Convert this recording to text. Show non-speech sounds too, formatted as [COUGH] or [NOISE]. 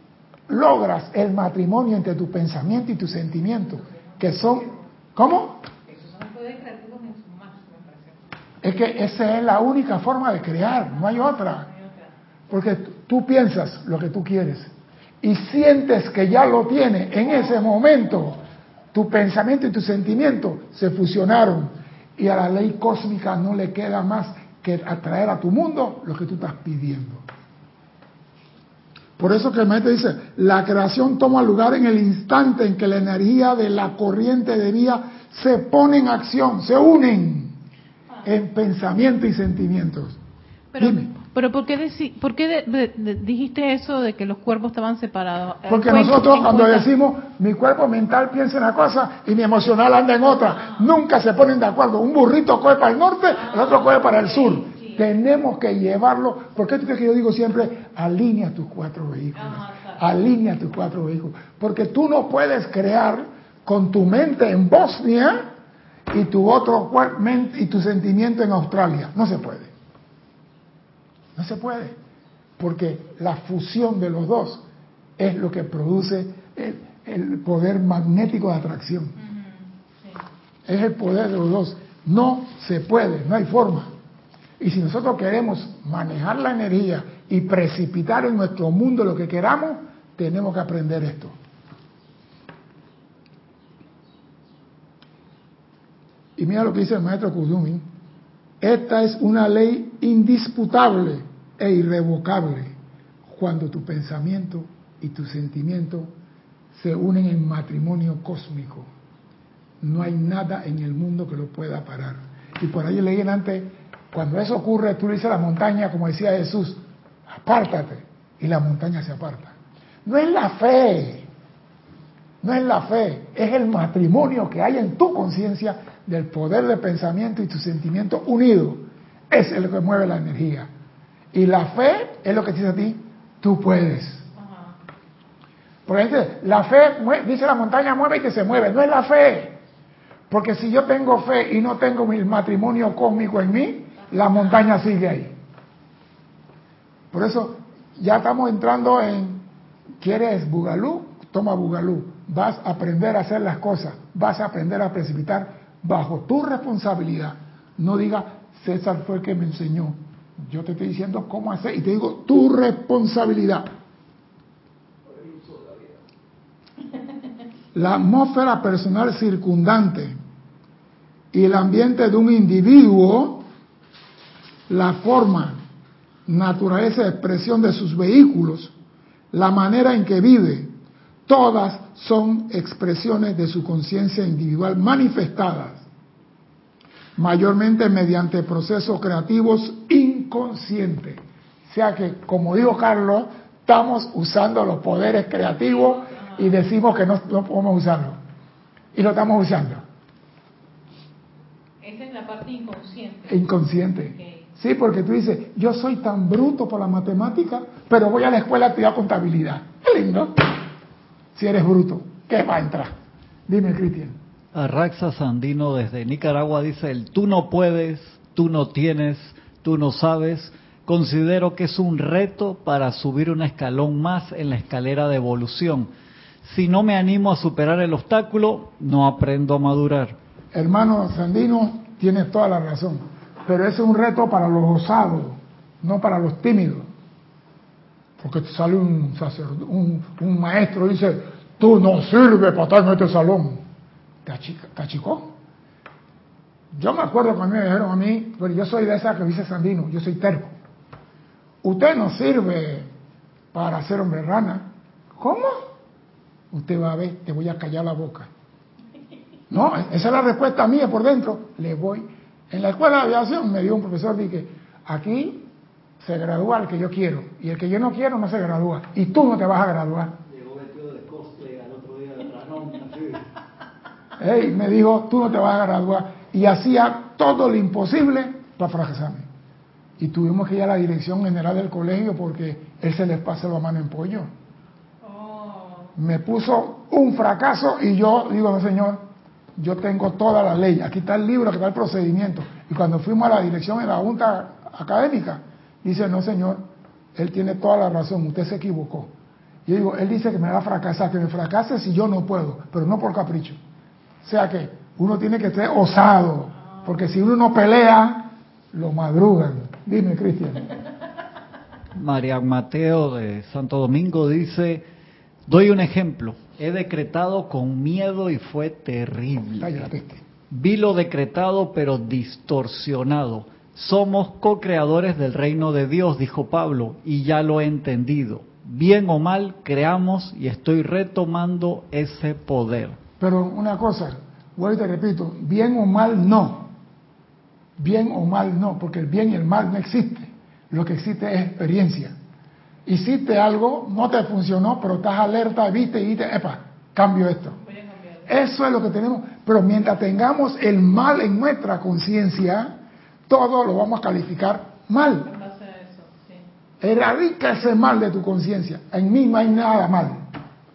logras el matrimonio entre tu pensamiento y tu sentimiento, que son, ¿cómo? Es que esa es la única forma de crear, no hay otra. Porque tú piensas lo que tú quieres y sientes que ya lo tienes en ese momento, tu pensamiento y tu sentimiento se fusionaron y a la ley cósmica no le queda más que atraer a tu mundo lo que tú estás pidiendo. Por eso que el maestro dice, la creación toma lugar en el instante en que la energía de la corriente de vida se pone en acción, se unen en pensamiento y sentimientos. Pero, Dime. Pero ¿por qué, por qué dijiste eso de que los cuerpos estaban separados? Porque nosotros cuando decimos mi cuerpo mental piensa en una cosa y mi emocional anda en otra, nunca se ponen de acuerdo. Un burrito coge para el norte, el otro coge para el sur. Tenemos que llevarlo, porque tú que yo digo siempre, alinea tus cuatro vehículos, alinea tus cuatro vehículos, porque tú no puedes crear con tu mente en Bosnia y tu otro y tu sentimiento en Australia, no se puede, no se puede, porque la fusión de los dos es lo que produce el, poder magnético de atracción, es el poder de los dos, no se puede, no hay forma. Y si nosotros queremos manejar la energía y precipitar en nuestro mundo lo que queramos, tenemos que aprender esto. Y mira lo que dice el maestro Kuzumi. Esta es una ley indisputable e irrevocable cuando tu pensamiento y tu sentimiento se unen en matrimonio cósmico. No hay nada en el mundo que lo pueda parar. Y por ahí leí antes cuando eso ocurre, tú le dices a la montaña, como decía Jesús, apártate, y la montaña se aparta. No es la fe, no es la fe, es el matrimonio que hay en tu conciencia del poder de pensamiento y tu sentimiento unido. Es lo que mueve la energía. Y la fe es lo que dice a ti, tú puedes. Porque la fe, dice la montaña, mueve y que se mueve. No es la fe. Porque si yo tengo fe y no tengo mi matrimonio cósmico en mí, la montaña sigue ahí. Por eso ya estamos entrando en, ¿quieres bugalú? Toma bugalú. Vas a aprender a hacer las cosas, vas a aprender a precipitar bajo tu responsabilidad. No diga, César fue el que me enseñó. Yo te estoy diciendo cómo hacer y te digo tu responsabilidad. [LAUGHS] La atmósfera personal circundante y el ambiente de un individuo la forma, naturaleza de expresión de sus vehículos, la manera en que vive, todas son expresiones de su conciencia individual manifestadas, mayormente mediante procesos creativos inconscientes. O sea que, como dijo Carlos, estamos usando los poderes creativos y decimos que no, podemos usarlo. Y lo estamos usando. Esa es la parte inconsciente. Inconsciente. Sí, porque tú dices, yo soy tan bruto por la matemática, pero voy a la escuela a estudiar contabilidad. Qué lindo. Si eres bruto, ¿qué va a entrar? Dime, Cristian. Arraxa Sandino desde Nicaragua dice, el tú no puedes, tú no tienes, tú no sabes. Considero que es un reto para subir un escalón más en la escalera de evolución. Si no me animo a superar el obstáculo, no aprendo a madurar. Hermano Sandino, tienes toda la razón pero ese es un reto para los osados, no para los tímidos. Porque te sale un, un, maestro y dice, tú no sirves para estar en este salón. cachicó. Yo me acuerdo cuando me dijeron a mí, pero yo soy de esa que dice Sandino, yo soy terco. Usted no sirve para ser hombre rana. ¿Cómo? Usted va a ver, te voy a callar la boca. No, esa es la respuesta mía por dentro. Le voy. En la escuela de aviación me dio un profesor, dije, aquí se gradúa el que yo quiero y el que yo no quiero no se gradúa y tú no te vas a graduar. Llegó vestido de cosplay al otro día de me dijo, tú no te vas a graduar y hacía todo lo imposible para fracasarme. Y tuvimos que ir a la dirección general del colegio porque él se les pasa la mano en pollo. Oh. Me puso un fracaso y yo digo, no señor, yo tengo toda la ley, aquí está el libro, aquí está el procedimiento. Y cuando fuimos a la dirección de la junta académica, dice, no señor, él tiene toda la razón, usted se equivocó. Y yo digo, él dice que me va a fracasar, que me fracase si yo no puedo, pero no por capricho. O sea que uno tiene que ser osado, porque si uno no pelea, lo madrugan. Dime, Cristian. María Mateo de Santo Domingo dice, doy un ejemplo, he decretado con miedo y fue terrible. Vi lo decretado pero distorsionado. Somos co-creadores del reino de Dios, dijo Pablo, y ya lo he entendido. Bien o mal, creamos y estoy retomando ese poder. Pero una cosa, vuelvo y te repito, bien o mal no. Bien o mal no, porque el bien y el mal no existe. Lo que existe es experiencia. Hiciste algo, no te funcionó, pero estás alerta, viste y dices, epa, cambio esto. Eso es lo que tenemos. Pero mientras tengamos el mal en nuestra conciencia, todo lo vamos a calificar mal. Erradica ese mal de tu conciencia. En mí no hay nada mal.